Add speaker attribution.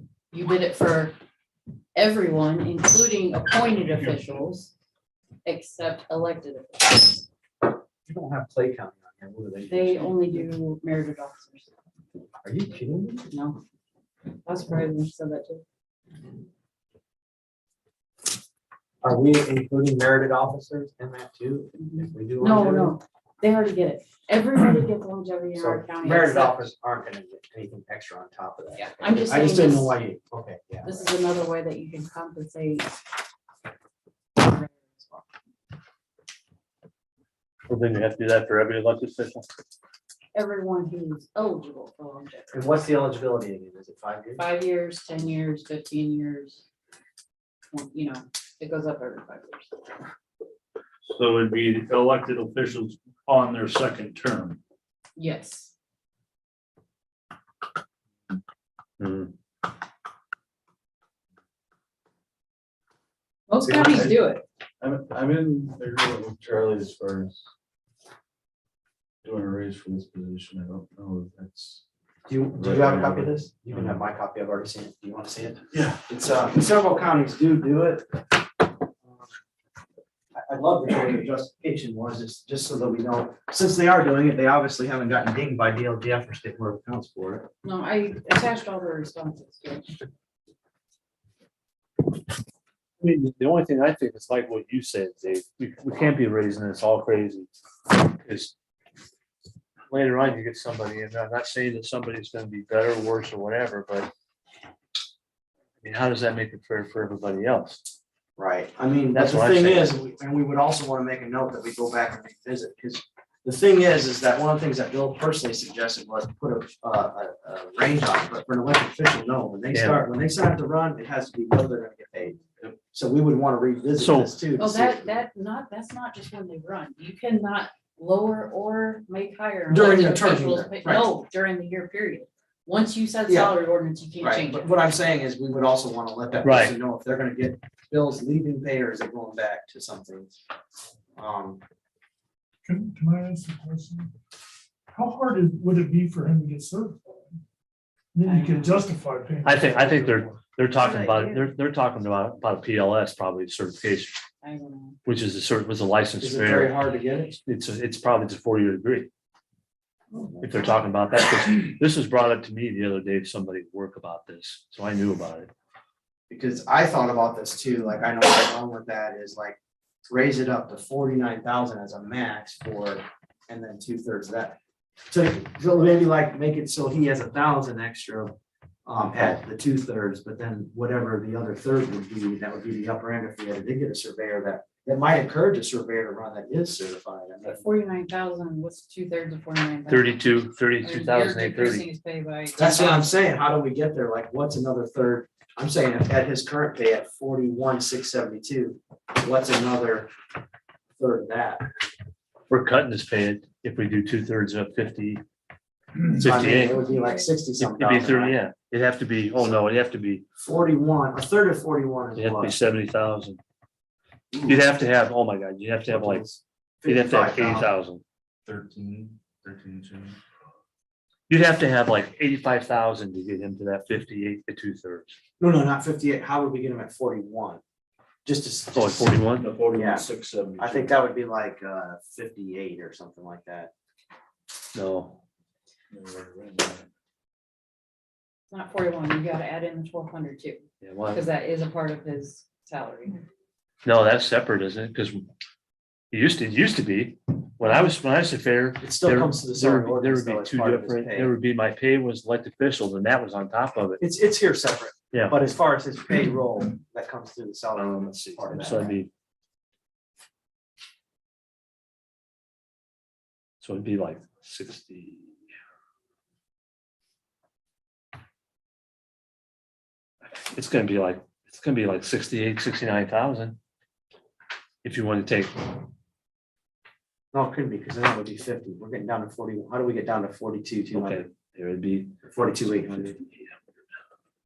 Speaker 1: You did it for everyone, including appointed officials, except elected officials.
Speaker 2: You don't have Clay County on here, what do they? do?
Speaker 1: They only do merited officers,
Speaker 2: Are you kidding me?
Speaker 1: no. That's probably when you said that too.
Speaker 2: Are we including merited officers in that too? If we do.
Speaker 1: No,
Speaker 2: longevity?
Speaker 1: no, they already get it. Everybody gets longevity in our
Speaker 2: So
Speaker 1: county.
Speaker 2: merited
Speaker 1: except-
Speaker 2: officers aren't gonna get anything extra on top of that.
Speaker 1: Yeah, I'm just
Speaker 2: I just
Speaker 1: saying
Speaker 2: didn't know
Speaker 1: this-
Speaker 2: why you, okay, yeah.
Speaker 1: This is another way that you can compensate.
Speaker 3: Well, then you have to do that for every elected official.
Speaker 1: Everyone who's eligible for longevity,
Speaker 2: And what's the eligibility again? Is it five years?
Speaker 1: five years, ten years, fifteen years. Well, You know, it goes up every five years.
Speaker 4: So it'd be elected officials on their second term.
Speaker 1: Yes, most counties do it.
Speaker 5: I'm, I'm in agreement with Charlie as far as doing a raise for this position. I don't know if that's.
Speaker 2: Do you, do you have a copy of this? You can have my copy. I've already seen it. Do you wanna see it?
Speaker 5: Yeah.
Speaker 2: It's, uh, several counties do do it. Um, I, I love the way the justification was, it's just so that we know, since they are doing it, they obviously haven't gotten dinged by DLGF or state board of accounts for it.
Speaker 1: No, I attached all the responses to it.
Speaker 3: I mean, the only thing I think is like what you said, Dave, we, we can't be raising this all crazy. Cause later on, you get somebody, and I'm not saying that somebody's gonna be better, worse, or whatever, but I mean, how does that make it fair for everybody else?
Speaker 2: Right, I mean, that's
Speaker 3: That's
Speaker 2: the
Speaker 3: what I'm
Speaker 2: thing
Speaker 3: saying.
Speaker 2: is, we- and we would also want to make a note that we go back and revisit, because the thing is, is that one of the things that Bill personally suggested was put a, a, a a range on, it, but for an elected official, no, when they
Speaker 3: Yeah.
Speaker 2: start, when they start to run, it has to be what they're gonna get paid. So we would want to revisit
Speaker 3: So-
Speaker 2: this too. to
Speaker 1: Well,
Speaker 2: see if-
Speaker 1: Oh, that, that not, that's not just when they run. You cannot lower or make higher.
Speaker 2: During the
Speaker 1: elected
Speaker 2: term,
Speaker 1: officials'
Speaker 2: either,
Speaker 1: pay-
Speaker 2: right.
Speaker 1: No, during the year period. Once you set
Speaker 2: Yeah.
Speaker 1: salary ordinance, you can't
Speaker 2: Right,
Speaker 1: change it.
Speaker 2: but what I'm saying is, we would also want to let that
Speaker 3: Right.
Speaker 2: person know if they're gonna get bills leaving pay or is it going back to something. Um,
Speaker 6: Can, can I ask a question? How hard is- would it be for him to get certified? Then you can justify paying.
Speaker 3: I think- I think They're talking about, they're, they're talking about, about a PLS probably certification,
Speaker 1: I don't know.
Speaker 3: which is a cert, was a license.
Speaker 2: is it
Speaker 3: fair.
Speaker 2: very hard to get it?
Speaker 3: It's, it's probably it's a four-year degree.
Speaker 2: Oh
Speaker 3: If they're talking about that, 'cause this was brought up to me the other day, somebody at work about this, so I knew about it.
Speaker 2: because I thought about this too, like I know what's wrong with that is like raise it up to forty-nine thousand as a max for, and then two-thirds of that. So, so maybe like make it so he has a thousand extra um at the two-thirds, but then whatever the other third would be, that would be the upper end if we had, did get a surveyor that that might encourage a surveyor to run that is certified. I mean,
Speaker 1: But forty-nine thousand, what's two thirds of forty-nine?
Speaker 3: Thirty-two, thirty-two thousand eight thirty.
Speaker 1: His pay by.
Speaker 2: That's what I'm saying. How do we get there? Like, what's another third? I'm saying if at his current pay at forty-one, six seventy-two, what's another third of that?
Speaker 3: We're cutting his pay if we do two-thirds of fifty.
Speaker 2: So I mean,
Speaker 3: Fifty-eight,
Speaker 2: It would be like sixty
Speaker 3: it'd
Speaker 2: something.
Speaker 3: be thirty, yeah, it'd have to be, oh no, it'd have to be,
Speaker 2: Forty-one, a third of forty-one
Speaker 3: it'd
Speaker 2: is
Speaker 3: have to be
Speaker 2: what?
Speaker 3: seventy thousand. You'd have to have, oh my God, you'd have to have like, you'd have to have eighty
Speaker 2: 55,000.
Speaker 3: thousand.
Speaker 5: Thirteen, thirteen, two.
Speaker 3: You'd have to have like eighty-five thousand to get him to that fifty-eight to two-thirds.
Speaker 2: No, no, not fifty-eight. How would we get him at forty-one? Just to.
Speaker 3: So like
Speaker 2: just-
Speaker 3: forty-one,
Speaker 5: The forty-one,
Speaker 2: Yeah.
Speaker 5: six seventy.
Speaker 2: I think that would be like uh fifty-eight or something like that.
Speaker 3: no,
Speaker 1: Not forty-one, you gotta add in the twelve hundred too,
Speaker 3: yeah, why?
Speaker 1: because that is a part of his salary.
Speaker 3: No, that's separate, isn't it? Because it used to, it used to be, when I was, when I was a fair,
Speaker 2: It still
Speaker 3: there
Speaker 2: comes to the
Speaker 3: there
Speaker 2: salary
Speaker 3: would be- there
Speaker 2: ordinance
Speaker 3: would
Speaker 2: though
Speaker 3: be
Speaker 2: as
Speaker 3: two
Speaker 2: part of his
Speaker 3: different, there
Speaker 2: pay.
Speaker 3: would be my pay was elected officials and that was on top of it.
Speaker 2: It's, it's here separate.
Speaker 3: Yeah.
Speaker 2: But as far as his payroll, that comes through the salary
Speaker 3: Um,
Speaker 2: ordinance. part of
Speaker 3: So it'd
Speaker 2: that.
Speaker 3: be. So it'd be like sixty. It's gonna be like, it's gonna be like sixty-eight, sixty-nine thousand. If you want to take
Speaker 2: No, it couldn't be, because then it would be fifty. We're getting down to forty. How do we get down to forty-two, two
Speaker 3: Okay,
Speaker 2: hundred,
Speaker 3: it would be.
Speaker 2: forty-two, eight hundred?